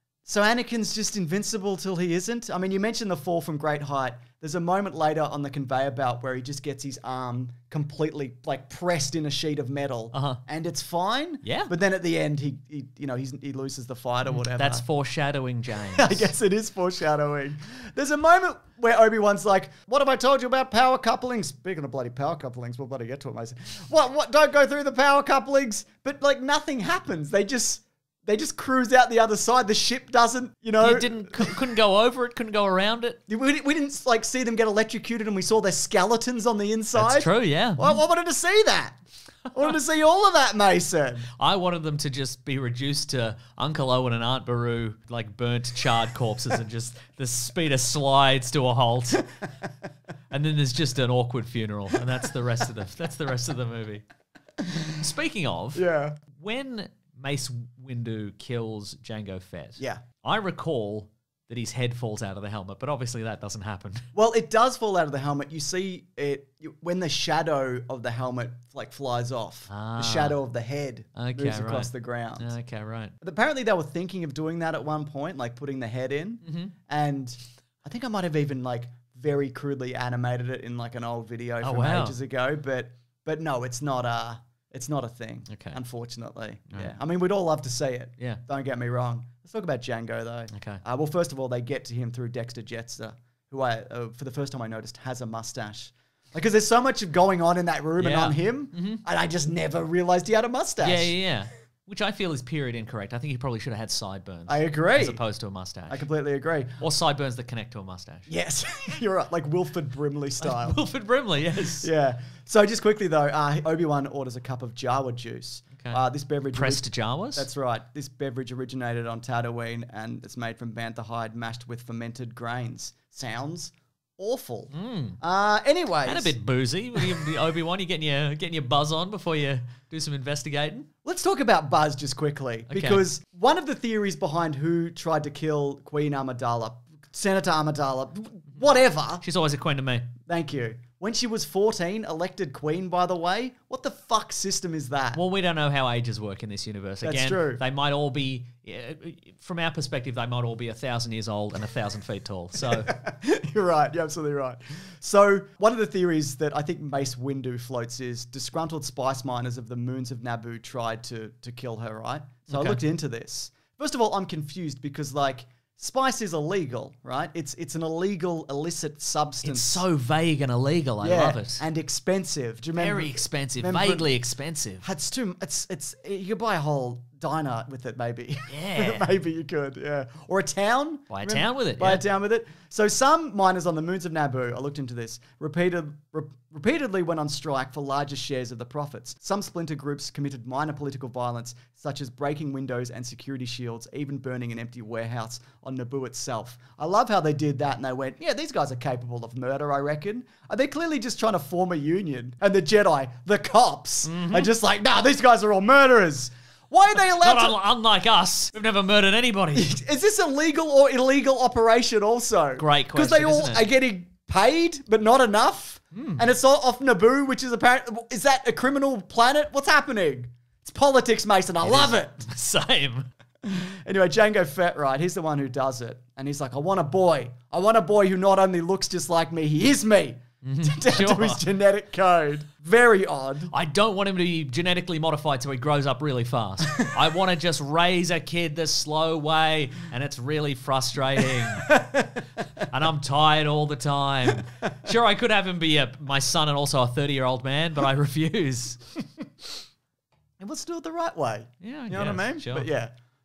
so Anakin's just invincible till he isn't. I mean, you mentioned the fall from great height. There's a moment later on the conveyor belt where he just gets his arm completely like pressed in a sheet of metal, Uh-huh. and it's fine. Yeah. But then at the end, he, he you know, he's, he loses the fight or whatever. That's foreshadowing, James. I guess it is foreshadowing. There's a moment where Obi Wan's like, "What have I told you about power couplings?" Speaking of bloody power couplings, we'll bloody get to it, Mason. What? What? Don't go through the power couplings. But like nothing happens. They just they just cruise out the other side. The ship doesn't. You know, You didn't cou- couldn't go over it, couldn't go around it. We, didn't- we didn't like see them get electrocuted, and we saw their skeletons on the inside. That's true, yeah. Well, I wanted to see that. I wanted to see all of that, Mason. I wanted them to just be reduced to Uncle Owen and Aunt Beru, like burnt, charred corpses, and just the speeder slides to a halt, and then there's just an awkward funeral, and that's the rest of the that's the rest of the movie. Speaking of, Yeah. when Mace Windu kills Jango Fett, Yeah. I recall that his head falls out of the helmet, but obviously that doesn't happen. Well, it does fall out of the helmet. You see it you, when the shadow of the helmet like flies off. Ah. The shadow of the head Okay, moves across right. the ground. okay, right. But apparently, they were thinking of doing that at one point, like putting the head in. Mm-hmm. And I think I might have even like very crudely animated it in like an old video Oh, from wow. ages ago. But but no, it's not a it's not a thing. Okay. Unfortunately, yeah. I mean, we'd all love to see it. Yeah. Don't get me wrong. Let's talk about Jango though. Okay. Uh, well, first of all, they get to him through Dexter Jettster, who I, uh, for the first time I noticed, has a mustache. Because there's so much going on in that room and on him, and I just never realized he had a mustache. Yeah, yeah, yeah. Which I feel is period incorrect. I think he probably should have had sideburns. I agree. As opposed to a mustache. I completely agree. or sideburns that connect to a mustache. Yes, you're right, like Wilford Brimley style. Wilford Brimley, yes. yeah. So just quickly though, uh, Obi Wan orders a cup of Jawa juice. Okay. Uh, this beverage. Pressed Jawas? That's right. This beverage originated on Tatooine, and it's made from bantha hide mashed with fermented grains. Sounds awful. Uh, anyways, Hmm. And a bit boozy. The Obi Wan, you getting your getting your buzz on before you do some investigating. Let's talk about Buzz just quickly Okay. because one of the theories behind who tried to kill Queen Amidala, Senator Amidala, whatever. She's always a queen to me. Thank you. When she was 14, elected queen, by the way. What the fuck system is that? Well, we don't know how ages work in this universe. That's Again, true. they might all be, uh, from our perspective, they might all be a thousand years old and a thousand feet tall. So, You're right. You're absolutely right. So, one of the theories that I think Mace Windu floats is disgruntled spice miners of the moons of Naboo tried to to kill her, right? So Okay. I looked into this. First of all, I'm confused because like spice is illegal, right? It's it's an illegal illicit substance. it's so vague and illegal. I yeah, love it. and expensive. Do you remember? Very expensive, remember- vaguely expensive. It's too. It's it's. You could buy a whole diner with it, maybe. Yeah. maybe you could. Yeah, or a town. Buy a town with it, Buy yeah. a town with it. So some miners on the moons of Naboo, I looked into this, repeated re- repeatedly went on strike for larger shares of the profits. Some splinter groups committed minor political violence, such as breaking windows and security shields, even burning an empty warehouse on Naboo itself. I love how they did that, and they went, "Yeah, these guys are capable of murder. I reckon." Are they clearly just trying to form a union? And the Jedi, the cops, Mm-hmm. are just like, "Nah, these guys are all murderers." Why are they allowed Not to? un- unlike us, we've never murdered anybody. Is this a legal or illegal operation also? Great question. Because they all are getting paid, but not enough. And it's all off Naboo, which is apparent. Is that a criminal planet? What's happening? It's politics, Mason. I love it. Same. Anyway, Jango Fett, right? He's the one who does it. And he's like, I want a boy. I want a boy who not only looks just like me, he is me. Mm-hmm. Down to his genetic code. Very odd. I don't want him to be genetically modified so he grows up really fast. I want to just raise a kid the slow way, and it's really frustrating. and I'm tired all the time. Sure, I could have him be a, my son and also a 30 year old man, but I refuse. And let's do it the right way. Yeah, I You know what I guess, mean? sure. But yeah.